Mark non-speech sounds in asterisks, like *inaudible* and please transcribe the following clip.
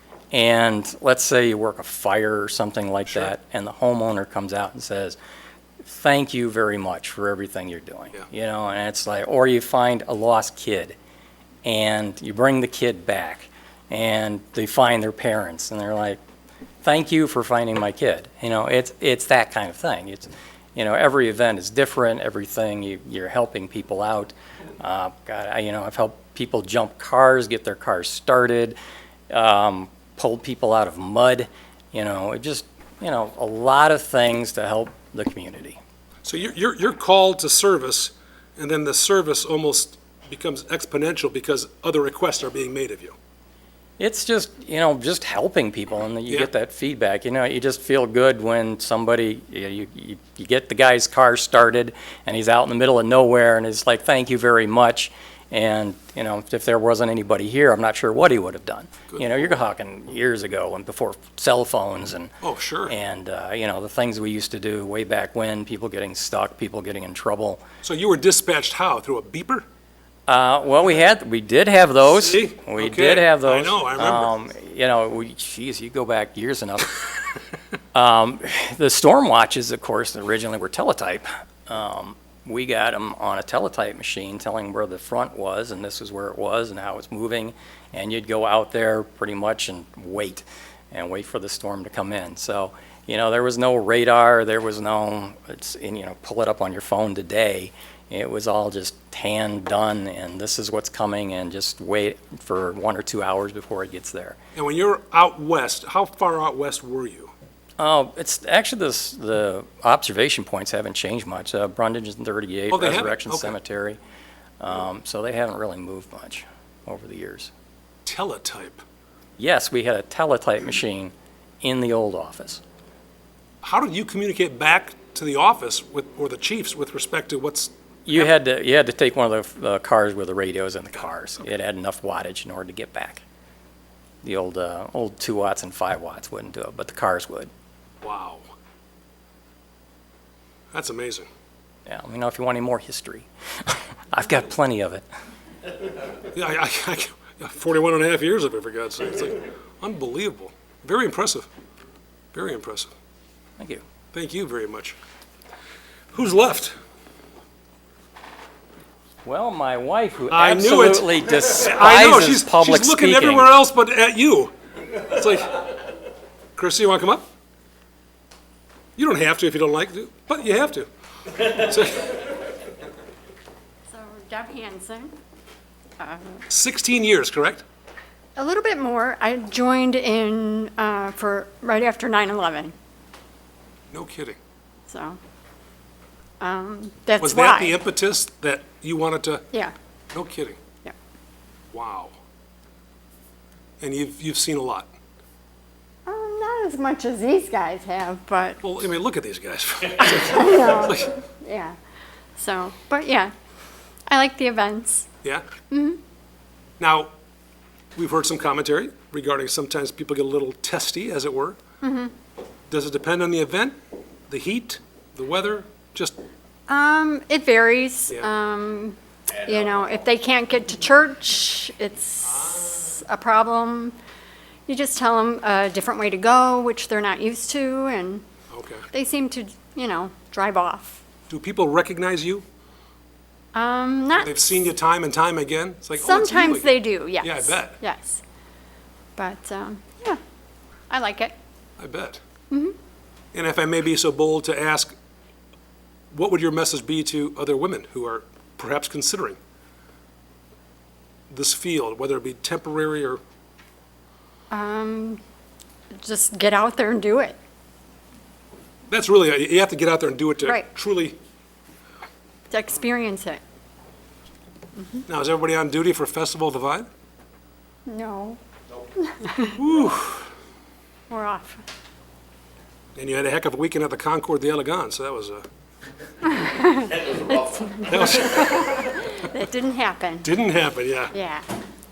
and let's say you work a fire or something like Sure. that, and the homeowner comes out and says, "Thank you very much for everything you're doing." Yeah. You know, and it's like, or you find a lost kid, and you bring the kid back, and they find their parents, and they're like, "Thank you for finding my kid." You know, it's it's that kind of thing. It's you know, every event is different. Everything you, you're helping people out. Uh, God, I, you know, I've helped people jump cars, get their cars started, um, pulled people out of mud. You know, it just you know a lot of things to help the community. So you're, you're, you're called to service, and then the service almost becomes exponential because other requests are being made of you. It's just, you know, just helping people and then you Yeah. get that feedback. You know, you just feel good when somebody, you, you- you, you get the guy's car started and he's out in the middle of nowhere and it's like, thank you very much. And, you know, if there wasn't anybody here, I'm not sure what he would have done. You know, you're talking years ago and before cell phones and, Oh, sure. and, uh, you know, the things we used to do way back when, people getting stuck, people getting in trouble. So you were dispatched how? Through a beeper? Uh, well, we had, we did have those. See? We Okay. did have I those. know, I remember. Um, You know, we, geez, you go back years enough. *laughs* Um, The storm watches, of course, originally were teletype. Um, We got them on a teletype machine telling where the front was, and this is where it was and how it's moving. And you'd go out there pretty much and wait, and wait for the storm to come in. So, you know, there was no radar, there was no, it's, and, you know, pull it up on your phone today. It was all just hand done, and this is what's coming, and just wait for one or two hours before it gets there. And when you're out west, how far out west were you? Oh, it's actually this, the observation points haven't changed much. Uh, Brundage is 38, Oh, they haven't? Resurrection Okay. Cemetery. Um, so they haven't really moved much over the years. Teletype. Yes, we had a teletype machine in the old office. How did you communicate back to the office with, or the chiefs with respect to what's, You had to, you had to take one of the uh, cars with the radios in the cars. It had enough wattage in order to get back. The old, uh, old two watts and five watts wouldn't do it, but the cars would. wow. That's amazing. Yeah, let me know if you want any more history. *laughs* I've got plenty of it. Yeah, I, I- I- yeah, 41 and a half years of it, for God's sake. It's like unbelievable. Very impressive. Very impressive. Thank you. Thank you very much. Who's left? Well, my wife, who I knew it. absolutely I know, despises she's, public she's looking speaking. everywhere else but at you. It's like, Chrissy, you want to come up? You don't have to if you don't like to, but you have to. So, So Deb Hansen, 16 years, correct? a little bit more. I joined in uh, for right after 9/11, No kidding. so um, that's Was why. that the impetus that you wanted to, yeah, no kidding? yeah. Wow. And you've, you've seen a lot. Uh, not as much as these guys have, but Well, I mean, look at these guys. yeah. So, but yeah, I like the events. Yeah? Mm-hmm. Now, we've heard some commentary regarding sometimes people get a little testy, as it were. Mm-hmm. Does it depend on the event, the heat, the weather? Just, Um, it varies. Yeah. Um, you know, if they can't get to church, it's a problem. You just tell them a different way to go, which they're not used to, and. okay. they seem to, you know, drive off. Do people recognize you? Um, not They've seen you time and time again? It's like, oh, it's you sometimes again. they do. Yes. Yeah, I bet. Yes, but um, yeah, I like it. I bet. Mm-hmm. And if I may be so bold to ask, what would your message be to other women who are perhaps considering this field, whether it be temporary or Um, just get out there and do it. That's really, you have to get out there and do it to Right. truly, To experience it. now, is everybody on duty for Festival of the Vine? No. *laughs* We're off. And you had a heck of a weekend at the Concord de Elegance, so that was, uh, That didn't happen. didn't happen, yeah. Yeah.